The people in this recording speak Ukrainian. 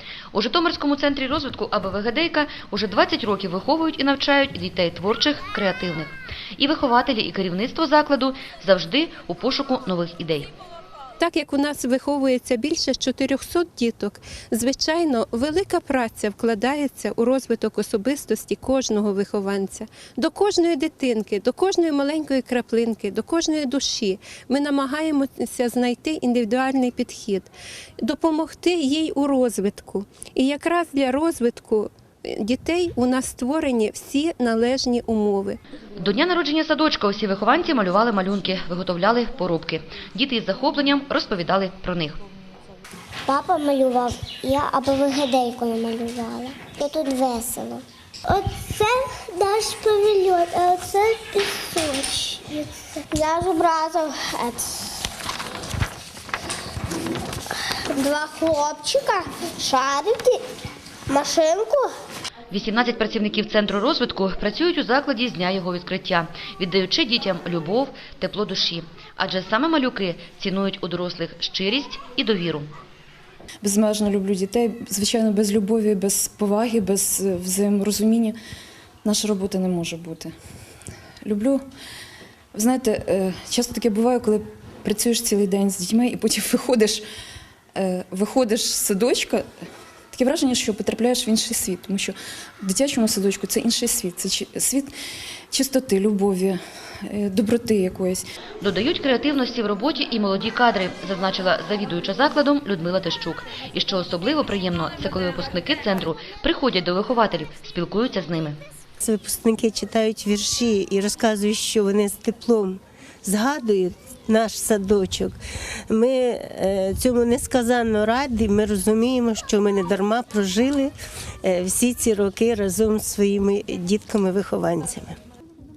У Житомирському центрі розвитку АБВГДейка уже 20 років виховують і навчають дітей творчих, креативних. І вихователі, і керівництво закладу завжди у пошуку нових ідей. Так як у нас виховується більше 400 діток, звичайно, велика праця вкладається у розвиток особистості кожного вихованця, до кожної дитинки, до кожної маленької краплинки, до кожної душі. Ми намагаємося знайти індивідуальний підхід, допомогти їй у розвитку. І якраз для розвитку дітей у нас створені всі належні умови. До дня народження садочка усі вихованці малювали малюнки, виготовляли поробки. Діти із захопленням розповідали про них. Папа малював, я або вигадейку намалювала. І тут весело. Оце наш павільйон, а оце пісочниця. Я зобразив два хлопчика, шарики, машинку. 18 працівників центру розвитку працюють у закладі з дня його відкриття, віддаючи дітям любов, тепло душі. Адже саме малюки цінують у дорослих щирість і довіру. безмежно люблю дітей. Звичайно, без любові, без поваги, без е, взаєморозуміння наша робота не може бути. Люблю. Знаєте, е, часто таке буває, коли працюєш цілий день з дітьми і потім виходиш, е, виходиш з садочка. Таке враження, що потрапляєш в інший світ, тому що в дитячому садочку це інший світ, це світ чистоти, любові, е, доброти якоїсь. Додають креативності в роботі і молоді кадри, зазначила завідуюча закладом Людмила Тищук. І що особливо приємно, це коли випускники центру приходять до вихователів, спілкуються з ними. Це випускники читають вірші і розказують, що вони з теплом згадують наш садочок. Ми е, цьому несказанно раді. Ми розуміємо, що ми не дарма прожили е, всі ці роки разом з своїми дітками-вихованцями.